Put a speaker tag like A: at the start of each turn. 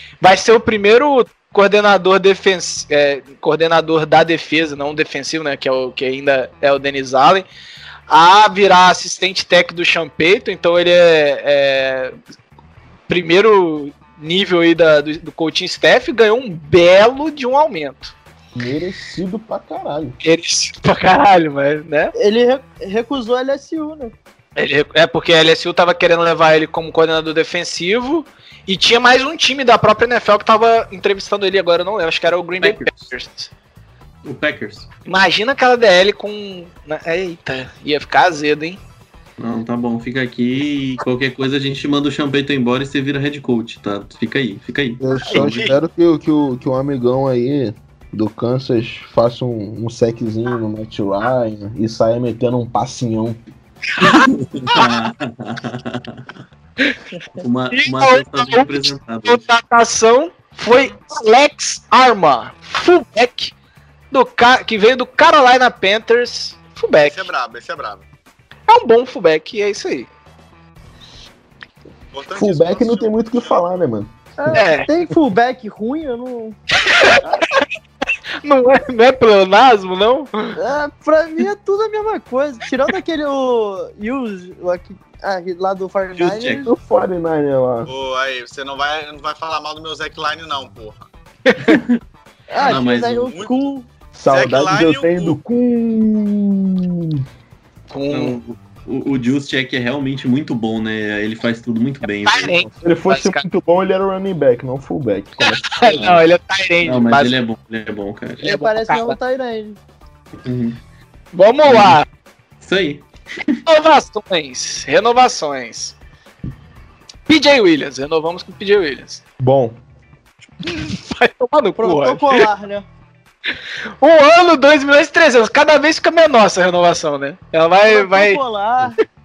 A: Vai ser o primeiro coordenador defens é, coordenador da defesa, não defensivo, né? Que, é o, que ainda é o Denis Allen, a virar assistente técnico do Payton. Então ele é, é primeiro nível aí da, do, do coaching staff e ganhou um belo de um aumento.
B: Merecido pra caralho.
A: Merecido pra caralho, mas, né?
C: Ele re- recusou a LSU, né?
A: Ele- é porque a LSU tava querendo levar ele como coordenador defensivo e tinha mais um time da própria NFL que tava entrevistando ele agora, eu não lembro, acho que era o Green Bay
D: Packers.
A: Packers.
D: O Packers.
A: Imagina aquela DL com. né, Eita, ia ficar azedo, hein?
D: Não, tá bom, fica aqui e qualquer coisa a gente manda o Champeito embora e você vira head coach, tá? Fica aí, fica aí.
B: Eu só espero que, o- que, o, que o amigão aí do Kansas faça um, um seczinho no Matt Ryan e saia metendo um passinhão.
D: uma uma bem apresentada.
A: Contratação foi Alex Arma, fullback do que veio do Carolina Panthers. Fullback.
E: Esse é brabo, esse é brabo.
A: É um bom fullback, e é isso aí.
E: Importantíssimo.
B: Fullback não tem muito o que falar, né, mano?
A: É.
C: Tem fullback ruim, eu não.
A: Não é, não é pleonasmo, não?
C: É, pra mim é tudo a mesma coisa. Tirando aquele o. Use, o aqui, ah, lá do 49ers.
B: O 49 lá.
E: Pô, aí, você não vai, não vai falar mal do meu Zack Line, não, porra.
C: Ah,
D: Não, mas
C: aí o
E: muito-
C: cu.
B: Saudades eu
E: o
B: tenho do cu.
A: Com
D: Não, o, o Juszczyk é realmente muito bom, né? Ele faz tudo muito bem.
A: Tyrande.
B: Se ele fosse
A: Basicamente.
B: muito bom, ele era running back, não fullback. É que-
A: Não, ele é Tyrande.
D: Não, mas ele é bom, ele é bom, cara.
A: Ele é
C: Ele
A: bom
C: parece mesmo o Tyrande.
D: Uhum.
A: Vamos lá.
D: Isso aí.
A: Renovações. Renovações. PJ Williams. Renovamos com o PJ Williams.
B: Bom,
A: Vai tomar no.
C: Protocolar, né?
A: Um ano, 2 milhões e 300. Cada vez fica menor essa renovação, né? Ela vai. vai...